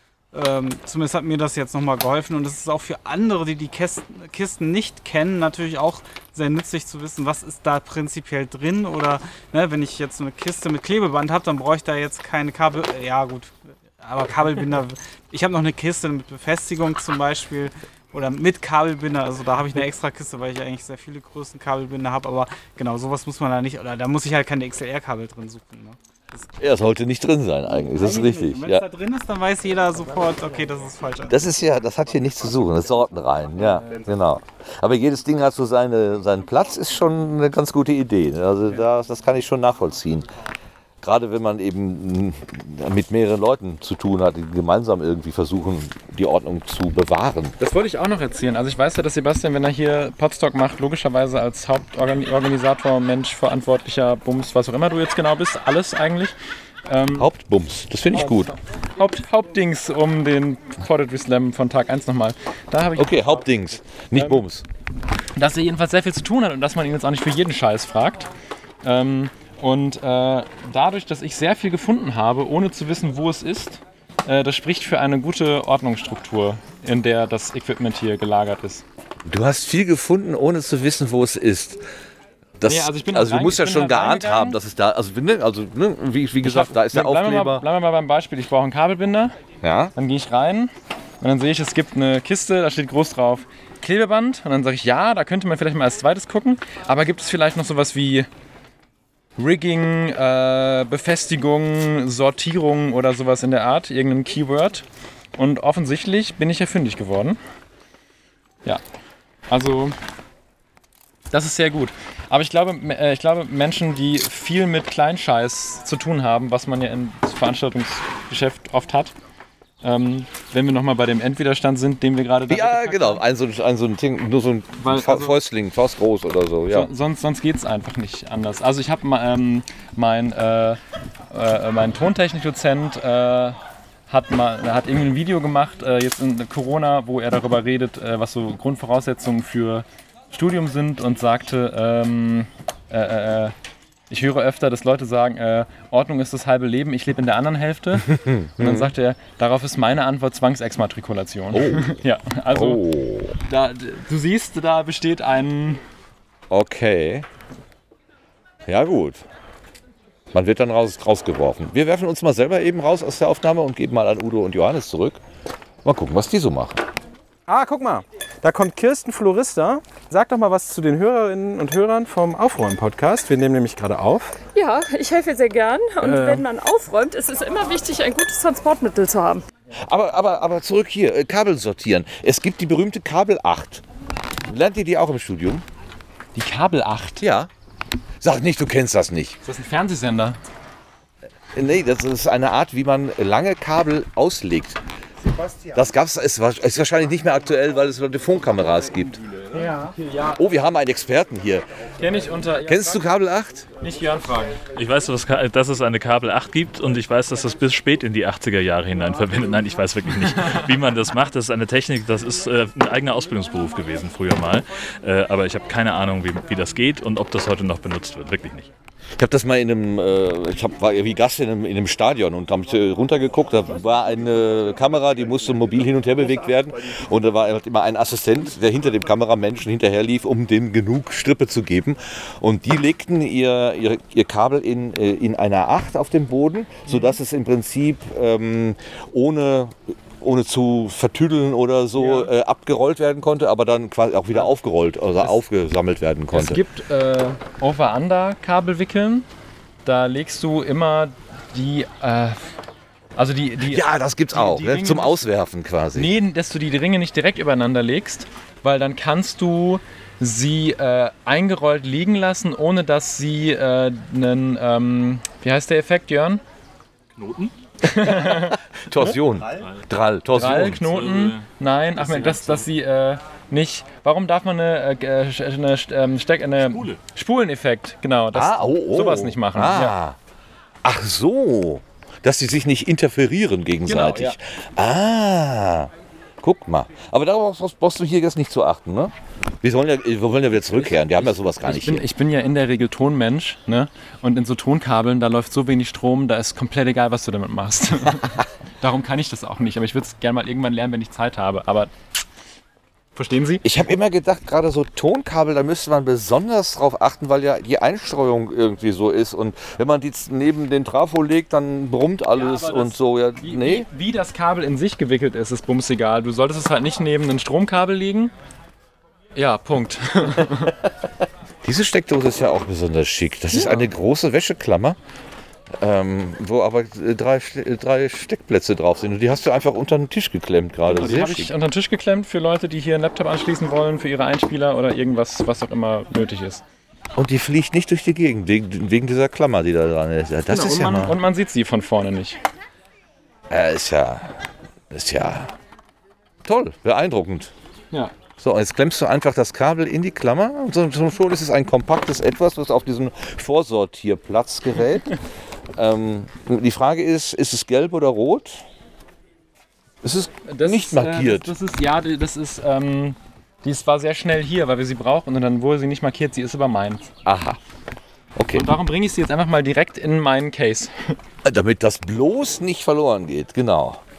Ähm, zumindest hat mir das jetzt nochmal geholfen und es ist auch für andere, die die Kästen, Kisten nicht kennen, natürlich auch sehr nützlich zu wissen, was ist da prinzipiell drin oder ne, wenn ich jetzt so eine Kiste mit Klebeband habe, dann brauche ich da jetzt keine Kabel, ja gut, aber Kabelbinder, ich habe noch eine Kiste mit Befestigung zum Beispiel oder mit Kabelbinder, also da habe ich eine extra Kiste, weil ich eigentlich sehr viele Größen Kabelbinder habe, aber genau, sowas muss man da nicht, oder da muss ich halt keine XLR-Kabel drin suchen. Ne? er sollte nicht drin sein eigentlich. Das ist richtig. Wenn es Ja. da drin ist, dann weiß jeder sofort, okay, das ist falsch. Das ist ja, das hat hier nichts zu suchen. Das Sorten rein, ja, genau. Aber jedes Ding hat so seine, seinen Platz, ist schon eine ganz gute Idee. Also das, das kann ich schon nachvollziehen. Gerade wenn man eben mit mehreren Leuten zu tun hat, die gemeinsam irgendwie versuchen, die Ordnung zu bewahren. Das wollte ich auch noch erzählen. Also ich weiß ja, dass Sebastian, wenn er hier Podstock macht, logischerweise als Hauptorganisator, Mensch, Verantwortlicher, Bums, was auch immer du jetzt genau bist, alles eigentlich, Mhm. Hauptbums, das finde ich gut. Haupt, Hauptdings um den Fortnite Slam von Tag 1 nochmal. Da habe ich, Okay, Hauptdings, Ähm, nicht Bums. dass er jedenfalls sehr viel zu tun hat und dass man ihn jetzt auch nicht für jeden Scheiß fragt. Ähm, und äh, dadurch, dass ich sehr viel gefunden habe, ohne zu wissen, wo es ist, Äh, das spricht für eine gute Ordnungsstruktur, in der das Equipment hier gelagert ist. Du hast viel gefunden, ohne zu wissen, wo es ist. Das, Nee, also also ich bin also du rein- musst ja ich bin schon da geahnt reingegangen. haben, dass es da, also, ne, also ne, wie, wie gesagt, da ist der bleiben Wir mal, Aufkleber. bleiben wir mal beim Beispiel. Ich brauche einen Kabelbinder, Ja, dann gehe ich rein und dann sehe ich, es gibt eine Kiste, da steht groß drauf Klebeband. Und dann sage ich, ja, da könnte man vielleicht mal als zweites gucken. Aber gibt es vielleicht noch sowas wie Rigging, äh, Befestigung, Sortierung oder sowas in der Art, irgendein Keyword? Und offensichtlich bin ich ja fündig geworden. Ja, also das ist sehr gut. Aber ich glaube, m- äh, ich glaube, Menschen, die viel mit Kleinscheiß zu tun haben, was man ja im Veranstaltungsgeschäft oft hat, ähm, wenn wir nochmal bei dem Endwiderstand sind, den wir gerade da ja weggepackt genau, ein so, ein- ein so ein Ding, nur so ein Weil, Fa also- Fäustling, Faustgroß oder so, ja. So, sonst sonst geht es einfach nicht anders. Also ich habe ähm, mein, äh, äh, mein Tontechnikdozent äh, hat, mal, hat irgendwie ein Video gemacht, äh, jetzt in Corona, wo er darüber redet, äh, was so Grundvoraussetzungen für Studium sind und sagte, ähm, äh, äh, äh, ich höre öfter, dass Leute sagen, äh, Ordnung ist das halbe Leben, ich lebe in der anderen Hälfte. und dann sagt er, darauf ist meine Antwort Zwangsexmatrikulation. Oh. ja, also Oh, da, du siehst, da besteht ein okay. Ja gut. Man wird dann raus, rausgeworfen. Wir werfen uns mal selber eben raus aus der Aufnahme und geben mal an Udo und Johannes zurück. Mal gucken, was die so machen. Ah, guck mal, da kommt Kirsten Florista. Sag doch mal was zu den Hörerinnen und Hörern vom Aufräumen-Podcast. Wir nehmen nämlich gerade auf. Ja, ich helfe sehr gern. Und wenn man aufräumt, ist es immer wichtig, ein gutes Transportmittel zu haben. Aber, aber, aber zurück hier, äh, Kabel sortieren. Es gibt die berühmte Kabel 8. Lernt ihr die auch im Studium? die Kabel 8. Ja. Sag nicht, du kennst das nicht. Ist das ein Fernsehsender? Nee, das ist eine Art, wie man lange Kabel auslegt. Das gab's, es war, ist wahrscheinlich nicht mehr aktuell, weil es heute Funkkameras gibt. Oh, wir haben einen Experten hier. Kenn ich unter. Kennst du Kabel 8? Nicht Jörn fragen. Ich weiß, dass es Ka- dass es eine Kabel 8 gibt und ich weiß, dass das bis spät in die 80er Jahre hinein verwendet. Nein, ich weiß wirklich nicht, wie man das macht. Das ist eine Technik, das ist äh, ein eigener Ausbildungsberuf gewesen früher mal. Äh, aber ich habe keine Ahnung, wie, wie das geht und ob das heute noch benutzt wird. Wirklich nicht. Ich habe das mal in einem, äh, ich hab, war irgendwie Gast in einem, in einem Stadion und habe äh, runtergeguckt. Da war eine Kamera, die musste mobil hin und her bewegt werden. Und da war halt immer ein Assistent, der hinter dem Kameramenschen hinterher lief, um dem genug Strippe zu geben. Und die legten ihr, ihr, ihr Kabel in, äh, in einer Acht auf den Boden, sodass es im Prinzip ähm, ohne ohne zu vertüdeln oder so äh, abgerollt werden konnte, aber dann quasi auch wieder aufgerollt oder aufgesammelt werden Es konnte. gibt äh, Over-Under-Kabelwickeln. Da legst du immer die. Äh, also die. die Ja, das gibt's auch. die ne? Ringe Zum müssen- Auswerfen quasi. Nee, dass du die Ringe nicht direkt übereinander legst, weil dann kannst du sie äh, eingerollt liegen lassen, ohne dass sie äh, einen. Ähm, wie heißt der Effekt, Jörn? Torsion. ne? Drall. Torsion. Drall, Knoten? Nein, ach Mensch, dass, dass sie äh, nicht. Warum darf man eine, äh, äh, eine, ähm, Steck, eine Spule. Spuleneffekt, genau, dass Ah, oh, oh. sowas nicht machen. Ah. Ja. Ach so. Dass sie sich nicht interferieren gegenseitig. Genau, Ah. Guck mal. Aber darauf brauchst du hier jetzt nicht zu achten, ne? Wir, sollen ja, wir wollen ja wieder zurückkehren. Die haben ja sowas gar nicht Also Ich bin, hier. ich bin ja in der Regel Tonmensch, ne? Und in so Tonkabeln, da läuft so wenig Strom, da ist komplett egal, was du damit machst. Darum kann ich das auch nicht, aber ich würde es gerne mal irgendwann lernen, wenn ich Zeit habe. Aber verstehen Sie? Ich habe immer gedacht, gerade so Tonkabel, da müsste man besonders drauf achten, weil ja die Einstreuung irgendwie so ist. Und wenn man die neben den Trafo legt, dann brummt alles aber das- und so. Ja, Wie, nee. wie, wie das Kabel in sich gewickelt ist, ist bums egal. Du solltest es halt nicht neben einem Stromkabel legen. Ja, Punkt. Diese Steckdose ist ja auch besonders schick. Das ist eine große Wäscheklammer, ähm, wo aber äh, drei, Ste- äh, drei Steckplätze drauf sind. Und die hast du einfach unter den Tisch geklemmt gerade. Oh Die Sehr habe schick. Also ich unter den Tisch geklemmt für Leute, die hier einen Laptop anschließen wollen, für ihre Einspieler oder irgendwas, was auch immer nötig ist. Und die fliegt nicht durch die Gegend, wegen, wegen dieser Klammer, die da dran ist. Ja, das ist Genau, und, ja man, mal. und man sieht sie von vorne nicht. Äh, ist ja. Ist ja. Toll, beeindruckend. Ja. So, jetzt klemmst du einfach das Kabel in die Klammer und so- so- schon ist es ein kompaktes Etwas, was auf diesen Vorsortierplatz gerät. ähm, die Frage ist, ist es gelb oder rot? Es ist Das nicht ist, äh, markiert. Das, das ist, ja, die- das ist, ähm, dies war sehr schnell hier, weil wir sie brauchen und dann wurde sie nicht markiert, sie ist aber meins. Aha. Okay, Und darum bringe ich sie jetzt einfach mal direkt in meinen Case. damit das bloß nicht verloren geht, genau.